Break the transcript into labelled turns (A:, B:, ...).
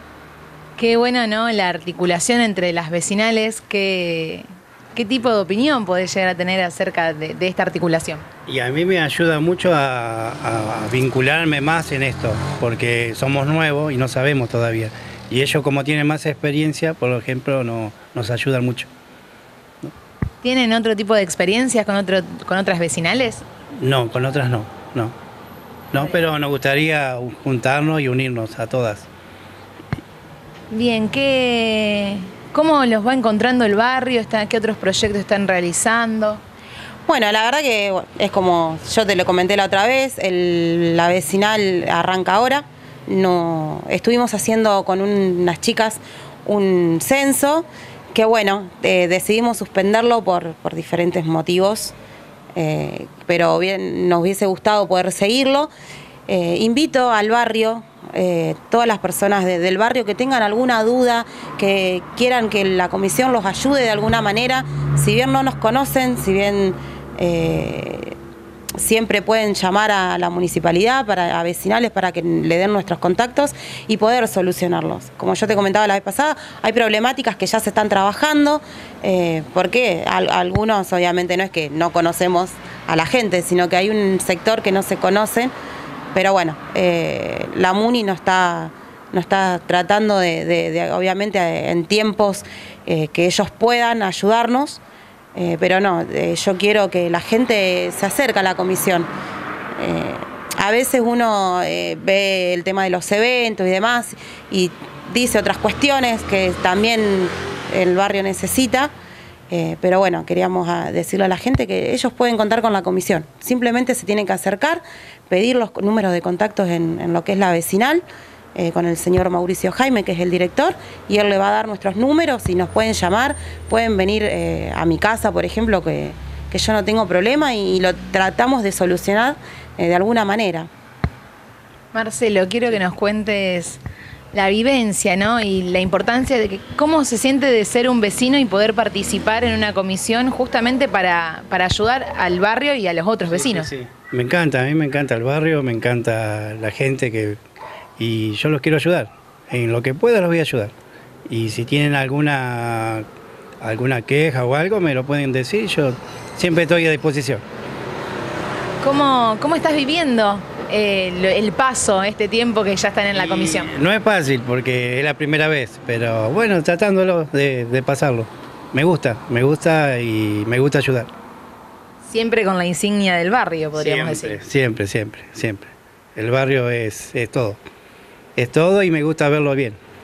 A: Qué bueno, ¿no? La articulación entre las vecinales, qué, qué tipo de opinión podés llegar a tener acerca de, esta articulación.
B: Y a mí me ayuda mucho a, a vincularme más en esto, porque somos nuevos y no sabemos todavía. Y ellos como tienen más experiencia, por ejemplo, no, nos ayudan mucho.
A: ¿Tienen otro tipo de experiencias con, otro, con otras vecinales?
B: No, con otras no, no. No, pero nos gustaría juntarnos y unirnos a todas.
A: Bien, ¿qué, ¿cómo los va encontrando el barrio? ¿Qué otros proyectos están realizando?
C: Bueno, la verdad que es como yo te lo comenté la otra vez, la vecinal arranca ahora no estuvimos haciendo con unas chicas un censo que bueno, eh, decidimos suspenderlo por, diferentes motivos, eh, pero bien nos hubiese gustado poder seguirlo. Eh, invito al barrio, todas las personas del barrio que tengan alguna duda, que quieran que la comisión los ayude de alguna manera, si bien no nos conocen, si bien siempre pueden llamar a la municipalidad, para, a vecinales, para que le den nuestros contactos y poder solucionarlos. Como yo te comentaba la vez pasada, hay problemáticas que ya se están trabajando, eh, porque algunos obviamente no es que no conocemos a la gente, sino que hay un sector que no se conoce, pero bueno, eh, la MUNI no está no está tratando de, obviamente, en tiempos eh, que ellos puedan ayudarnos, eh, pero no, yo quiero que la gente se acerque a la comisión. A veces uno ve el tema de los eventos y demás y dice otras cuestiones que también el barrio necesita. Pero bueno, queríamos ah, decirle a la gente que ellos pueden contar con la comisión. Simplemente se tienen que acercar, pedir los números de contactos en, lo que es la vecinal eh, con el señor Mauricio Jaime, que es el director, y él le va a dar nuestros números y nos pueden llamar, pueden venir eh, a mi casa, por ejemplo, que, que, yo no tengo problema y, lo tratamos de solucionar eh, de alguna manera.
A: Marcelo, quiero que nos cuentes la vivencia, ¿no? Y la importancia de que cómo se siente de ser un vecino y poder participar en una comisión justamente para, para ayudar al barrio y a los otros vecinos.
B: Sí, sí, Me encanta, a mí me encanta el barrio, me encanta la gente que y yo los quiero ayudar. En lo que pueda los voy a ayudar. Y si tienen alguna, alguna queja o algo, me lo pueden decir, yo siempre estoy a disposición.
A: ¿Cómo, cómo estás viviendo eh, el paso, este tiempo que ya están en la comisión?
B: no es fácil porque es la primera vez, pero bueno, tratándolo de, pasarlo. Me gusta, me gusta y me gusta ayudar.
A: Siempre con la insignia del barrio, podríamos
B: decir.
A: Siempre,
B: siempre, siempre. El barrio es, es todo es todo y me gusta verlo bien